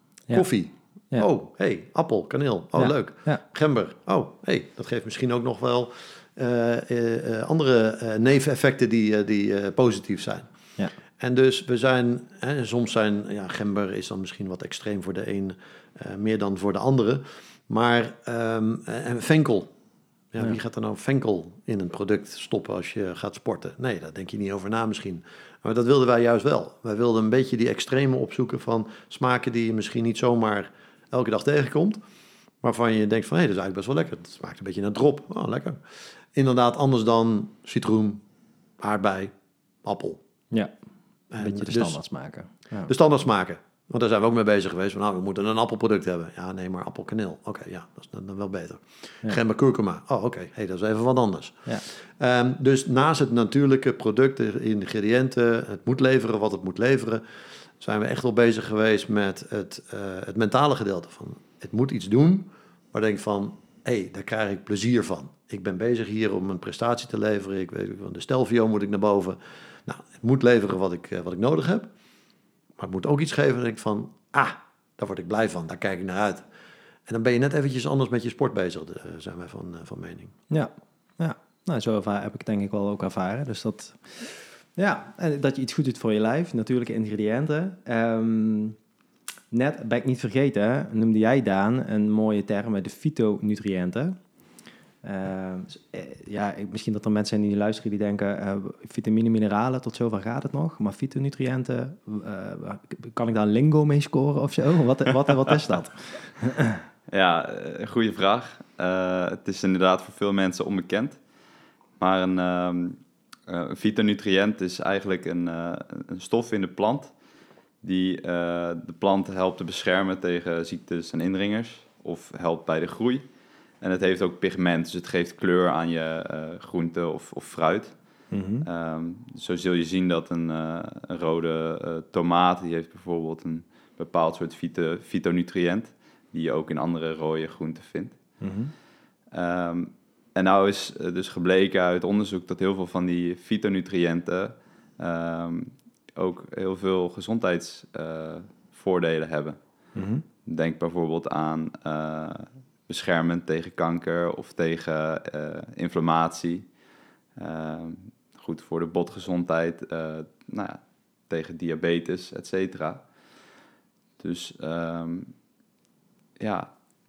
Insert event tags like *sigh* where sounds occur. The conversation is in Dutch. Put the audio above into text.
Koffie. Ja. Oh, hey, appel, kaneel. Oh, leuk. Gember. Oh, hey, dat geeft misschien ook nog wel uh, uh, andere neveneffecten die, die positief zijn. Ja. En dus we zijn, hè, soms zijn, ja, gember is dan misschien wat extreem voor de een, meer dan voor de andere. Maar um, en venkel, ja, Wie gaat er nou venkel in een product stoppen als je gaat sporten? Nee, daar denk je niet over na misschien. Maar dat wilden wij juist wel. Wij wilden een beetje die extreme opzoeken van smaken die je misschien niet zomaar elke dag tegenkomt. Waarvan je denkt van, hé, hey, dat is eigenlijk best wel lekker. Het smaakt een beetje naar drop. Oh, lekker. Inderdaad, anders dan citroen, aardbei, appel. Ja, een beetje de dus standaard smaken. Ja. De standaard smaken. Want daar zijn we ook mee bezig geweest. Van, nou, we moeten een appelproduct hebben. Ja, nee, maar appelkaneel. Oké, ja, dat is dan, wel beter. Ja. Gember kurkuma. Oh, oké. hey, dat is even wat anders. Ja. Um, dus naast het natuurlijke product, de ingrediënten, het moet leveren wat het moet leveren, zijn we echt wel bezig geweest met het, uh, het mentale gedeelte van het moet iets doen, waar denk van, hé, hey, daar krijg ik plezier van. Ik ben bezig hier om een prestatie te leveren. Ik weet, van de stelvio moet ik naar boven. Nou, het moet leveren wat ik, uh, wat ik nodig heb. Maar het moet ook iets geven dat ik van, ah, daar word ik blij van, daar kijk ik naar uit. En dan ben je net eventjes anders met je sport bezig, uh, zijn wij van, uh, van mening. Ja, ja. Nou, zo heb ik denk ik wel ook ervaren. Dus dat, ja, dat je iets goed doet voor je lijf, natuurlijke ingrediënten. Um, net, ben ik niet vergeten, noemde jij Daan een mooie term, de fytonutriënten. Ehm, eh, ja, misschien dat er mensen zijn die luisteren die denken, uh, vitamine, mineralen, tot zover gaat het nog. Maar fytonutriënten, uh, kan ik daar een lingo mee scoren of zo? Wat, wat, wat is dat? *laughs* ja, goede vraag. het is inderdaad voor veel mensen onbekend. Maar een um, fytonutriënt is eigenlijk een, een stof in de plant die de plant helpt te beschermen tegen ziektes en indringers of helpt bij de groei. En het heeft ook pigment, dus het geeft kleur aan je groente of, of fruit. Mm zo zul je zien dat een, een rode tomaat, die heeft bijvoorbeeld een bepaald soort fyto, fytonutriënt, die je ook in andere rode groenten vindt. Mm en nou is dus gebleken uit onderzoek dat heel veel van die fytonutriënten ehm, ook heel veel gezondheidsvoordelen hebben. Mhm. Denk bijvoorbeeld aan beschermend tegen kanker of tegen uh, inflammatie. Ehm, goed voor de botgezondheid, uh, nou ja, tegen diabetes, et cetera. Dus um, ja,